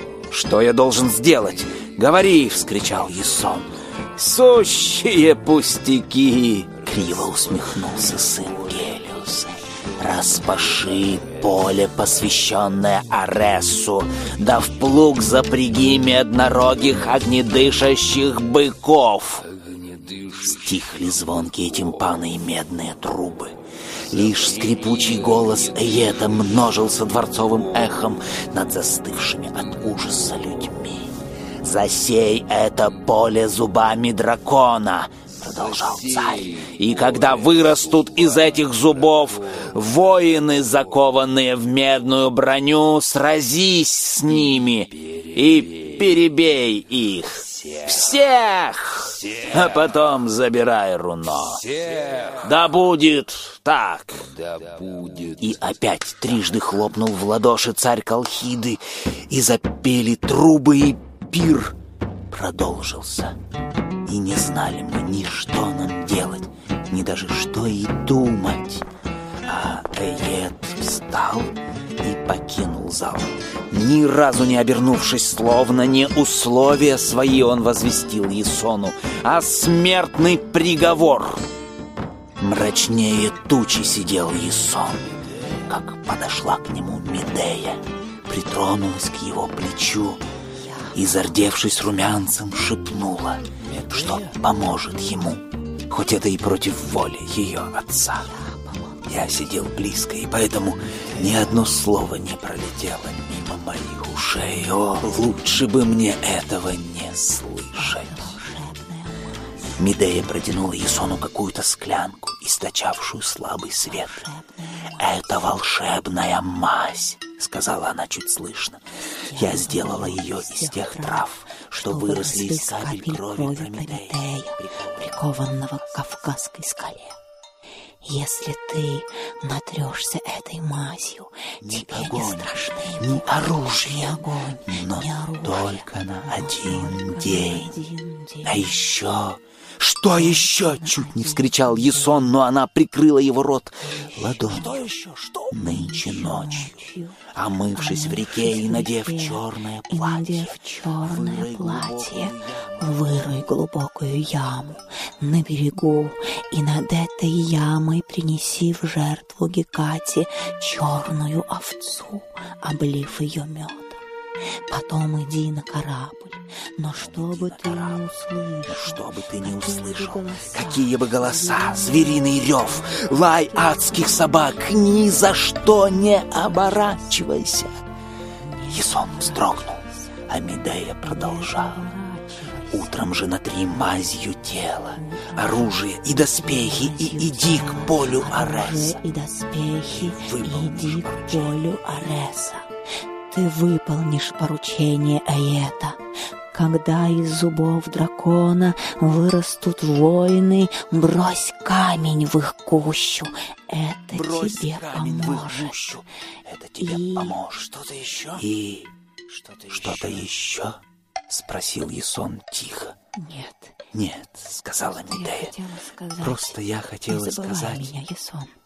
«Что я должен сделать?» «Говори!» — вскричал Есон. «Сущие пустяки!» — криво усмехнулся сын Гелиуса. «Распаши поле, посвященное Аресу, да в плуг запряги меднорогих огнедышащих быков!» Стихли звонкие тимпаны и медные трубы. Лишь скрипучий голос Эйета множился дворцовым эхом над застывшими от ужаса людьми. «Засей это поле зубами дракона!» Продолжал царь. «И когда вырастут из этих зубов воины, закованные в медную броню, сразись с ними и перебей их!» Всех! А потом забирай руно. Да будет так. Да будет. И опять трижды хлопнул в ладоши царь Колхиды, и запели трубы, и пир продолжился. И не знали мы ни что нам делать, ни даже что и думать. А Эйет встал и покинул зал. Ни разу не обернувшись, словно не условия свои он возвестил Есону, а смертный приговор. Мрачнее тучи сидел Есон, как подошла к нему Медея, притронулась к его плечу и, зардевшись румянцем, шепнула, что поможет ему, хоть это и против воли ее отца. Я сидел близко, и поэтому ни одно слово не пролетело мимо моих ушей. О, лучше бы мне этого не слышать. Медея протянула Есону какую-то склянку, источавшую слабый свет. «Это волшебная мазь», — сказала она чуть слышно. «Я сделала ее из тех трав, что выросли из капель крови Прометея, прикованного к Кавказской скале. Если ты натрешься этой мазью, ни тебе огонь, не страшны ни оружие, ни огонь, но ни оружие, только на один только день. на один день. А еще... Что еще? Чуть не вскричал Есон, но она прикрыла его рот ладонью. Что еще? Что? Нынче ночью, омывшись в реке и надев черное платье, черное платье, вырой глубокую яму на берегу, и над этой ямой принеси в жертву Гекате черную овцу, облив ее медом. Потом иди на корабль, но чтобы ты не услышал, Что бы ты бы услышал, голоса, какие бы голоса, звериный рев, лай адских собак, ни за что не оборачивайся. Есон вздрогнул, а Медея продолжала. Утром же натри мазью тело, оружие и доспехи, и иди к полю Арес. оружие и доспехи, иди к полю Ареса. Ты выполнишь поручение Аэта. Когда из зубов дракона вырастут воины, брось камень в их кущу. Это Брось тебе камень в их поможет. Это тебе И- поможет. Что-то еще? И что-то еще? Спросил Есон тихо. Нет, Нет, сказала я Медея. хотела сказать. Просто я хотела не забывай сказать, меня, Ясон.